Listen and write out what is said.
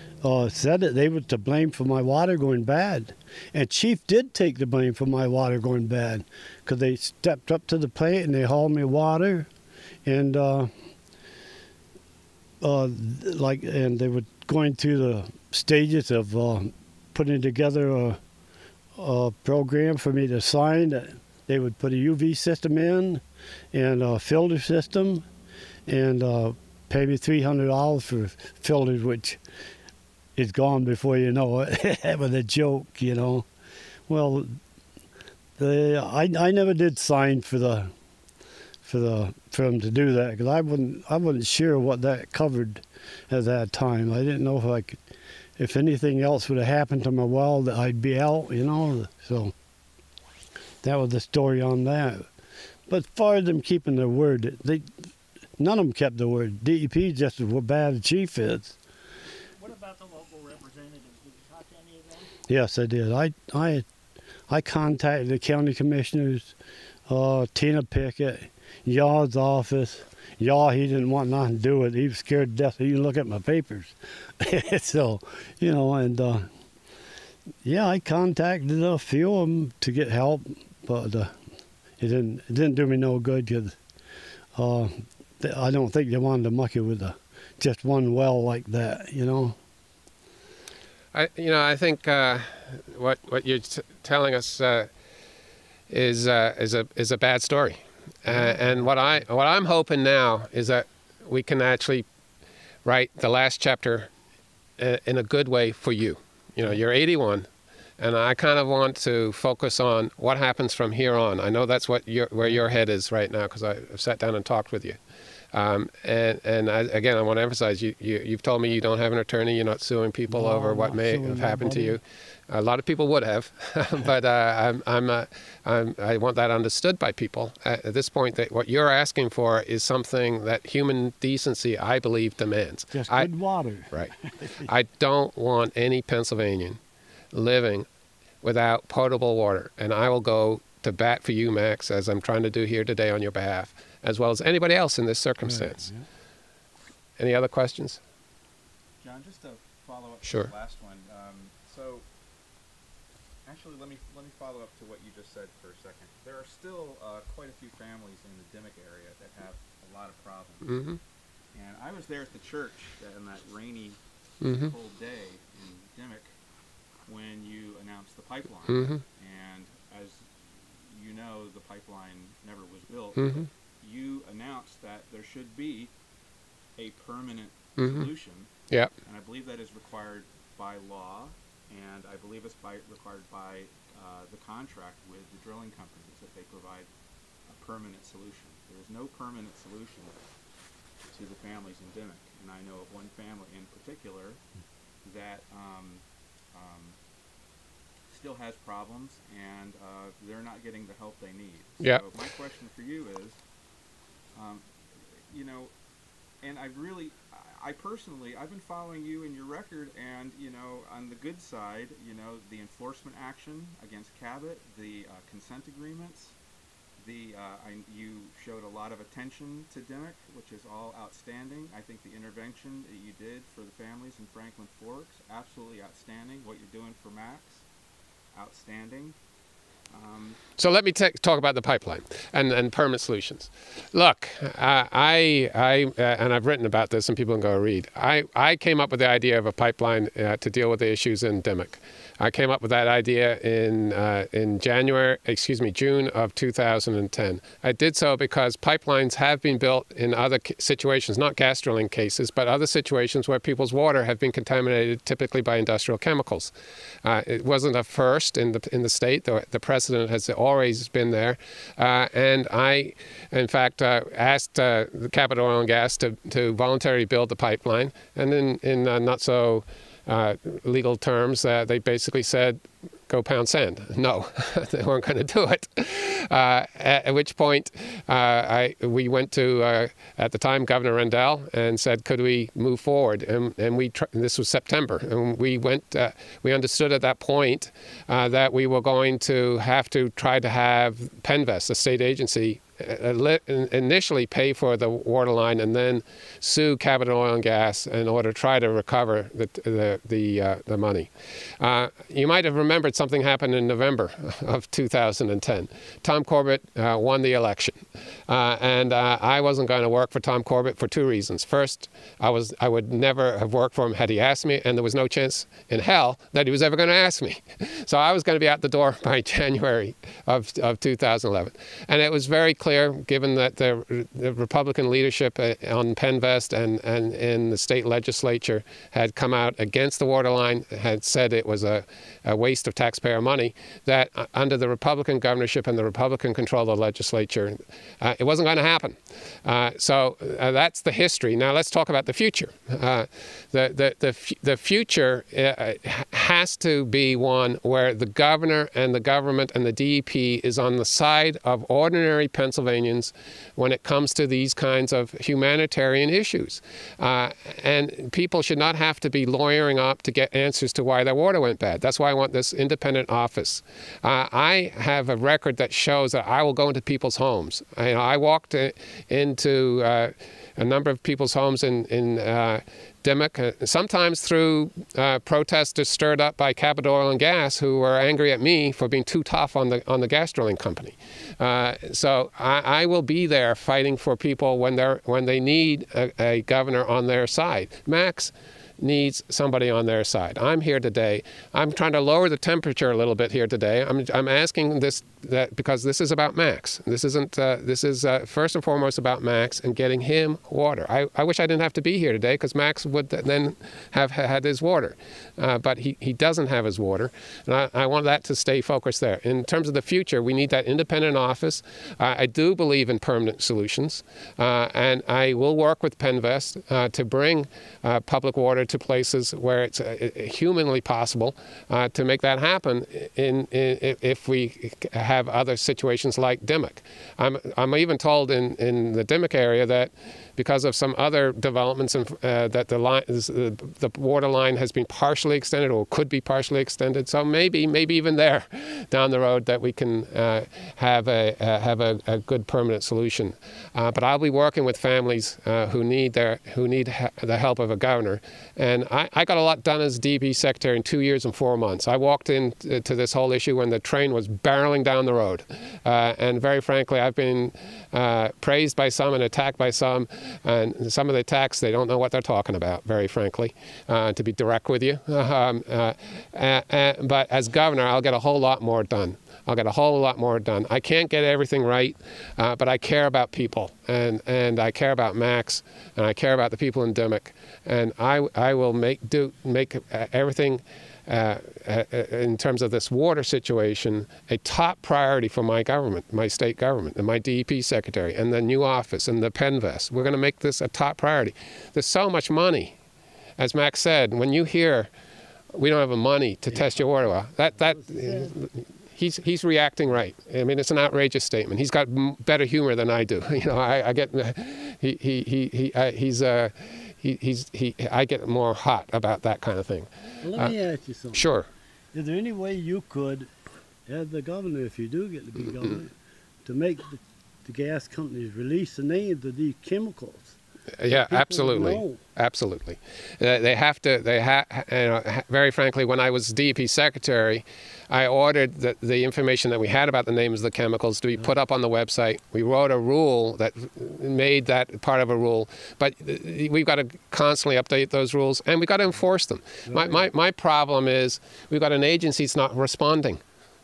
uh, said that they were to blame for my water going bad. And Chief did take the blame for my water going bad because they stepped up to the plate and they hauled me water. And uh, uh, like, and they were going through the stages of uh, putting together a, a program for me to sign. That they would put a UV system in and a filter system, and pay me three hundred dollars for filters, which is gone before you know it. was a joke, you know. Well, the I I never did sign for the for the them to do that because I wasn't I wasn't sure what that covered at that time. I didn't know if I could if anything else would have happened to my well that I'd be out, you know. So that was the story on that. But as far as them keeping their word, they none of them kept the word. DEP just as bad as chief is. What about the local representatives? Did you talk to any of them? Yes, I did. I I I contacted the county commissioners, uh, Tina Pickett, Yaw's office. Yaw, he didn't want nothing to do with it. He was scared to death. You can look at my papers. so, you know, and uh, yeah, I contacted a few of them to get help, but uh, it didn't it didn't do me no good because uh, I don't think they wanted to muck it with a, just one well like that, you know. I, you know, I think uh, what what you're t- telling us uh, is uh, is a is a bad story, uh, and what I what I'm hoping now is that we can actually write the last chapter uh, in a good way for you. You know, you're 81, and I kind of want to focus on what happens from here on. I know that's what your, where your head is right now because I've sat down and talked with you. Um, and and I, again, I want to emphasize you, you. You've told me you don't have an attorney. You're not suing people No, over I'm what may have happened to you. A lot of people would have, but uh, I'm, I'm, uh, I'm, I want that understood by people. At, at this point, that what you're asking for is something that human decency, I believe, demands. Just I, good water. Right. I don't want any Pennsylvanian living without potable water, and I will go to bat for you, Max, as I'm trying to do here today on your behalf, as well as anybody else in this circumstance. Any other questions? John, just to follow up Sure. to the last one. Um, so, actually, let me let me follow up to what you just said for a second. There are still uh, quite a few families in the Dimock area that have a lot of problems. Mm-hmm. And I was there at the church that, on that rainy, Mhm. cold day in Dimock when you announced the pipeline. Mhm. And as you know, the pipeline never was built. Mhm. You announced that there should be a permanent Mhm. solution Yep. and I believe that is required by law, and I believe it's by, required by uh, the contract with the drilling companies that they provide a permanent solution. There is no permanent solution to the families in Dimock, and I know of one family in particular that um, um, still has problems, and uh, they're not getting the help they need. So my question for you is, um, you know, and I really, I- personally, I've been following you and your record, and you know, on the good side, you know, the enforcement action against Cabot, the uh, consent agreements, the uh, I, you showed a lot of attention to Dimock, which is all outstanding. I think the intervention that you did for the families in Franklin Forks, absolutely outstanding. What you're doing for Max, outstanding. Um, So let me ta talk about the pipeline and, and permanent solutions. Look, uh, I, I uh, and I've written about this, and people can go read. I, I came up with the idea of a pipeline uh, to deal with the issues in Dimock. I came up with that idea in uh, in January, excuse me, June of 2010. I did so because pipelines have been built in other situations, not gas drilling cases, but other situations where people's water have been contaminated, typically by industrial chemicals. Uh, it wasn't a first in the in the state. The, the precedent has always been there, uh, and I, in fact, uh, asked uh, the Cabot Oil and Gas to to voluntarily build the pipeline, and in in uh, not so uh, legal terms, uh, they basically said, go pound sand. No, they weren't going to do it. Uh, at, which point, uh, I, we went to, uh, at the time, Governor Rendell and said, could we move forward? And, and we, tr- this was September, and we went, uh, we understood at that point that we were going to have to try to have PennVest, the state agency, initially pay for the water line and then sue Cabot Oil and Gas in order to try to recover the the the, uh, the money. Uh, you might have remembered something happened in November of 2010. Tom Corbett uh, won the election, uh, and uh, I wasn't going to work for Tom Corbett for two reasons. First, I was I would never have worked for him had he asked me, and there was no chance in hell that he was ever going to ask me. So I was going to be out the door by January of, of 2011, and it was very clear, given that the, the Republican leadership uh, on PennVest and, and in the state legislature had come out against the water line, had said it was a, a waste of taxpayer money, that uh, under the Republican governorship and the Republican control of the legislature, uh, it wasn't going to happen. Uh, so uh, that's the history. Now let's talk about the future. Uh, the, the, the, the future has to be one where the governor and the government and the DEP is on the side of ordinary Pennsylvanians when it comes to these kinds of humanitarian issues. Uh, and people should not have to be lawyering up to get answers to why their water went bad. That's why I want this independent office. Uh, I have a record that shows that I will go into people's homes. I, I walked i- into uh, a number of people's homes in, in Dimock, uh, sometimes through uh, protesters stirred up by Cabot Oil and Gas who were angry at me for being too tough on the on the gas drilling company. Uh, so I, I will be there fighting for people when they're when they need a, a governor on their side. Max needs somebody on their side. I'm here today. I'm trying to lower the temperature a little bit here today. I'm, I'm asking this that because this is about Max. This isn't. Uh, this is uh, first and foremost about Max and getting him water. I, I wish I didn't have to be here today because Max would then have had his water, uh, but he, he doesn't have his water, and I, I want that to stay focused there. In terms of the future, we need that independent office. I do believe in permanent solutions, uh, and I will work with PennVest uh, to bring uh, public water to places where it's uh, humanly possible uh, to make that happen. In, in if we have other situations like Dimock, I'm I'm even told in in the Dimock area that because of some other developments and uh, that the line the, the water line has been partially extended or could be partially extended. So maybe maybe even there down the road that we can uh, have a uh, have a, a, good permanent solution. Uh, but I'll be working with families uh, who need their who need the help of a governor. And I, I got a lot done as DP secretary in two years and four months. I walked into this whole issue when the train was barreling down the road. Uh, and very frankly, I've been uh, praised by some and attacked by some. And some of the attacks, they don't know what they're talking about, very frankly, uh, to be direct with you. Um, uh, but as governor, I'll get a whole lot more done. I'll get a whole lot more done. I can't get everything right, uh, but I care about people, and, and I care about Max, and I care about the people in Dimock, and I, I will make do make uh, everything. Uh, uh, in terms of this water situation, a top priority for my government, my state government, and my DEP secretary, and the new office, and the PennVest. We're going to make this a top priority. There's so much money, as Max said. When you hear, we don't have the money to test your water well, that that he's he's reacting right. I mean, it's an outrageous statement. He's got m- better humor than I do. You know, I, I get he he he, he uh, he's uh, he, he's he I get more hot about that kind of thing. Well, let me ask you something. Sure. Is there any way you could, as the governor, if you do get to be governor, to make the, the gas companies release the names of these chemicals. Yeah, People absolutely, know. absolutely. Uh, they have to. They have. You know, ha- very frankly, when I was DEP secretary, I ordered the, the information that we had about the names of the chemicals to be put up on the website. We wrote a rule that made that part of a rule, but uh, we've got to constantly update those rules and we've got to enforce them. My, my, my problem is we've got an agency that's not responding.